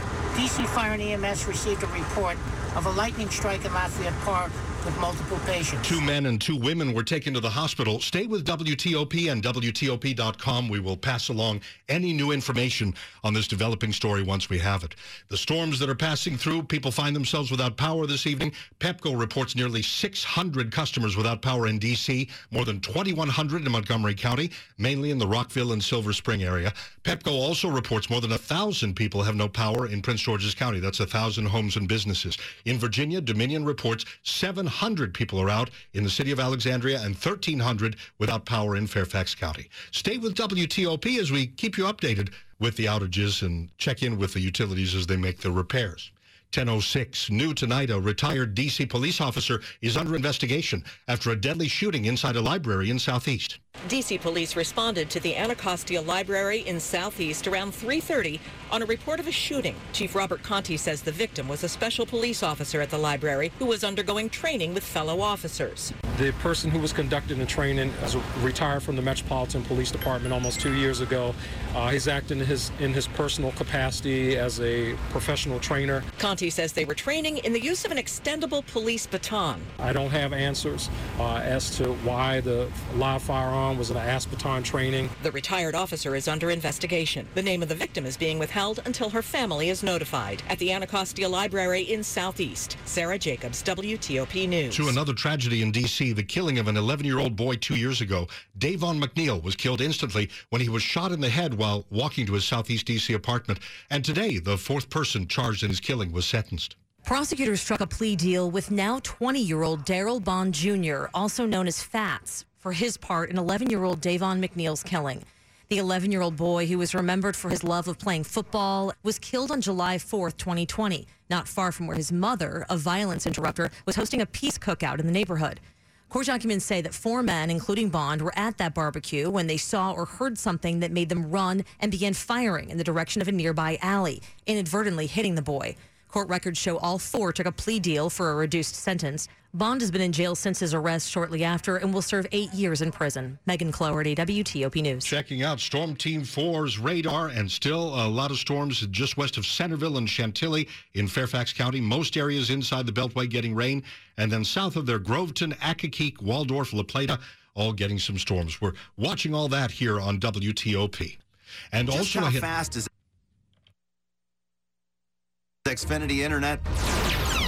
DC Fire and EMS received a report of a lightning strike in Lafayette Park with multiple patients. Two men and two women were taken to the hospital. Stay with WTOP and WTOP.com. We will pass along any new information on this developing story once we have it. The storms that are passing through, people find themselves without power this evening. PEPCO reports nearly 600 customers without power in D.C., more than 2,100 in Montgomery County, mainly in the Rockville and Silver Spring area. PEPCO also reports more than 1,000 people have no power in Prince George's County. That's 1,000 homes and businesses. In Virginia, Dominion reports 700 people are out in the city of Alexandria and 1,300 without power in Fairfax County. Stay with WTOP as we keep you updated with the outages and check in with the utilities as they make the repairs. 1006. New tonight, a retired D.C. police officer is under investigation after a deadly shooting inside a library in Southeast. D.C. police responded to the Anacostia Library in Southeast around 3.30 on a report of a shooting. Chief Robert Contee says the victim was a special police officer at the library who was undergoing training with fellow officers. The person who was conducting the training is retired from the Metropolitan Police Department almost two years ago. Uh, he's acting in his, in his personal capacity as a professional trainer. Contee says they were training in the use of an extendable police baton. I don't have answers uh, as to why the live firearm was an ASP baton training. The retired officer is under investigation. The name of the victim is being withheld until her family is notified. At the Anacostia Library in Southeast, Sarah Jacobs, WTOP News. To another tragedy in D.C., the killing of an 11-year-old boy two years ago. Davon McNeil was killed instantly when he was shot in the head while walking to his Southeast D.C. apartment. And today, the fourth person charged in his killing was sentenced. Prosecutors struck a plea deal with now 20 year old Daryl Bond Jr., also known as Fats, for his part in 11 year old Davon McNeil's killing. The 11 year old boy, who was remembered for his love of playing football, was killed on July 4th, 2020, not far from where his mother, a violence interrupter, was hosting a peace cookout in the neighborhood. Court documents say that four men, including Bond, were at that barbecue when they saw or heard something that made them run and began firing in the direction of a nearby alley, inadvertently hitting the boy. Court records show all four took a plea deal for a reduced sentence. Bond has been in jail since his arrest shortly after and will serve eight years in prison. Megan Cloherty, WTOP News. Checking out Storm Team 4's radar and still a lot of storms just west of Centreville and Chantilly in Fairfax County. Most areas inside the Beltway getting rain. And then south of there, Groveton, Accokeek, Waldorf, La Plata, all getting some storms. We're watching all that here on WTOP. And Just also how ahead- fast is Xfinity Internet?